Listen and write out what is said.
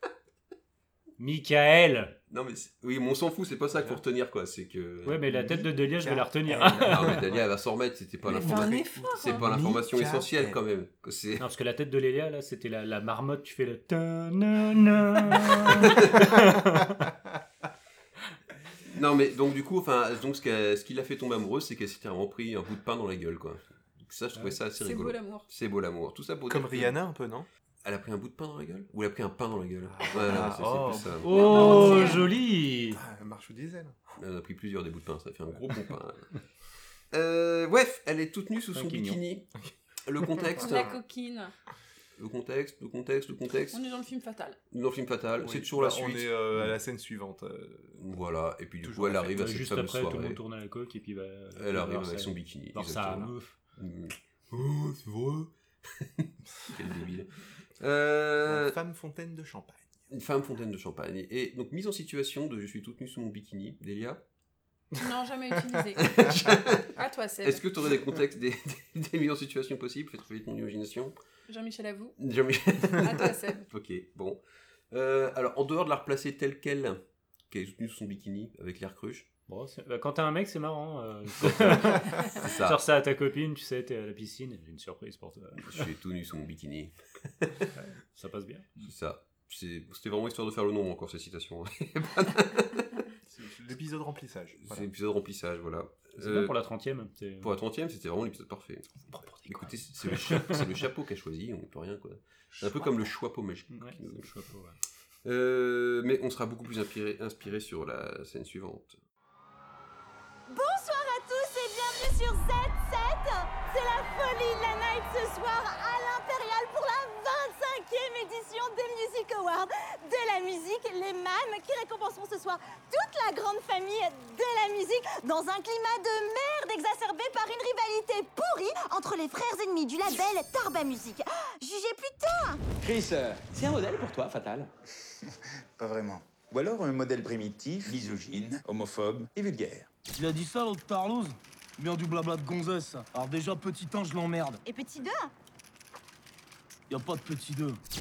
Michael Non mais c'est- oui, mais on s'en fout, c'est pas ça qu'il faut retenir quoi, c'est que. bah. Ah Ouais, mais la tête de Delia, je vais la retenir. Michael. Non mais Dalia elle va s'en remettre, c'était pas Mais fais un l'information. effort. C'est hein. pas l'information Michael. essentielle quand même. que C'est. Non, parce que la tête de Lélia, là, c'était la, la marmotte, tu fais le... ta- na- na. Non mais donc du coup, enfin, donc ce qu'a- ce qui l'a fait tomber amoureuse, c'est qu'elle s'était vraiment pris un bout de pain dans la gueule quoi. Donc ça, je trouvais ça assez C'est beau rigolo. l'amour. C'est beau l'amour. Tout ça pour Comme dire que- Rihanna un peu, non Elle a pris un bout de pain dans la gueule Ou elle a pris un pain dans la gueule Ah. Voilà, c'est- c'est Oh. plus ça. Oh, joli ah, Elle marche au diesel. Elle en a pris plusieurs des bouts de pain, ça fait un gros bon pain. Euh, bref, elle est toute nue sous Un son guignon. bikini. Le contexte, La coquine. le contexte, le contexte, le contexte. On est dans le film fatal. Dans le film fatal, Oui. c'est toujours la Bah, suite. On est euh, à la scène suivante. euh, Voilà, et puis du Toujours coup elle la arrive à Bah, cette Juste fameuse après, tout le soirée. monde tourne à la coque et puis... Bah, Elle arrive Barça- avec son bikini. Barça, exactement. meuf. Mm. Oh, c'est vrai Quel débile. Euh, Femme fontaine de champagne. une femme fontaine de champagne. Et donc mise en situation de je suis toute nue sous mon bikini, Delia. Non, jamais utilisé. à toi, Seb. Est-ce que tu aurais des contextes, des, des, des mises en situation possibles Fais trouver ton imagination. Jean-Michel, à vous. Jamais- À toi, Seb. ok, bon. Euh, alors en dehors de la replacer telle qu'elle, qu'elle est toute nue sous son bikini avec l'air cruche. Bon, c'est- bah, quand t'as un mec, c'est marrant. euh, Bah. C'est Tu ça. sors ça à ta copine, tu sais, t'es à la piscine, j'ai une surprise pour toi. Je suis tout nu sous mon bikini. Ça passe bien. C'est ça. C'est- C'était vraiment histoire de faire le nombre encore ces citations. C'est L'épisode remplissage. C'est Voilà. l'épisode remplissage, voilà. C'est Euh, bien pour la 30ème. c'est- pour la 30e, c'était vraiment l'épisode parfait. Écoutez, c'est c'est le, cha- c'est le chapeau qu'a choisi, on ne peut rien quoi. C'est un peu comme le chapeau magique. Ouais, c'est le choix pour, ouais. Euh, mais on sera beaucoup plus inspiré, inspiré sur la scène suivante. Bonsoir à tous et bienvenue sur Z7 C'est la folie de la night ce soir à l'Impérial pour la 25e édition des Music Awards de la musique, les MAM, qui récompenseront ce soir toute la grande famille de la musique dans un climat de merde exacerbé par une rivalité pourrie entre les frères ennemis du label Tarba Music. Jugez plutôt Chris, euh, c'est un modèle pour toi, Fatal Pas vraiment. Ou alors un modèle primitif, misogyne, homophobe et vulgaire Il a dit ça, l'autre tarlouse Bien du blabla de gonzesse. Alors déjà, petit 1, je l'emmerde. Et petit 2 Y a pas de petit 2.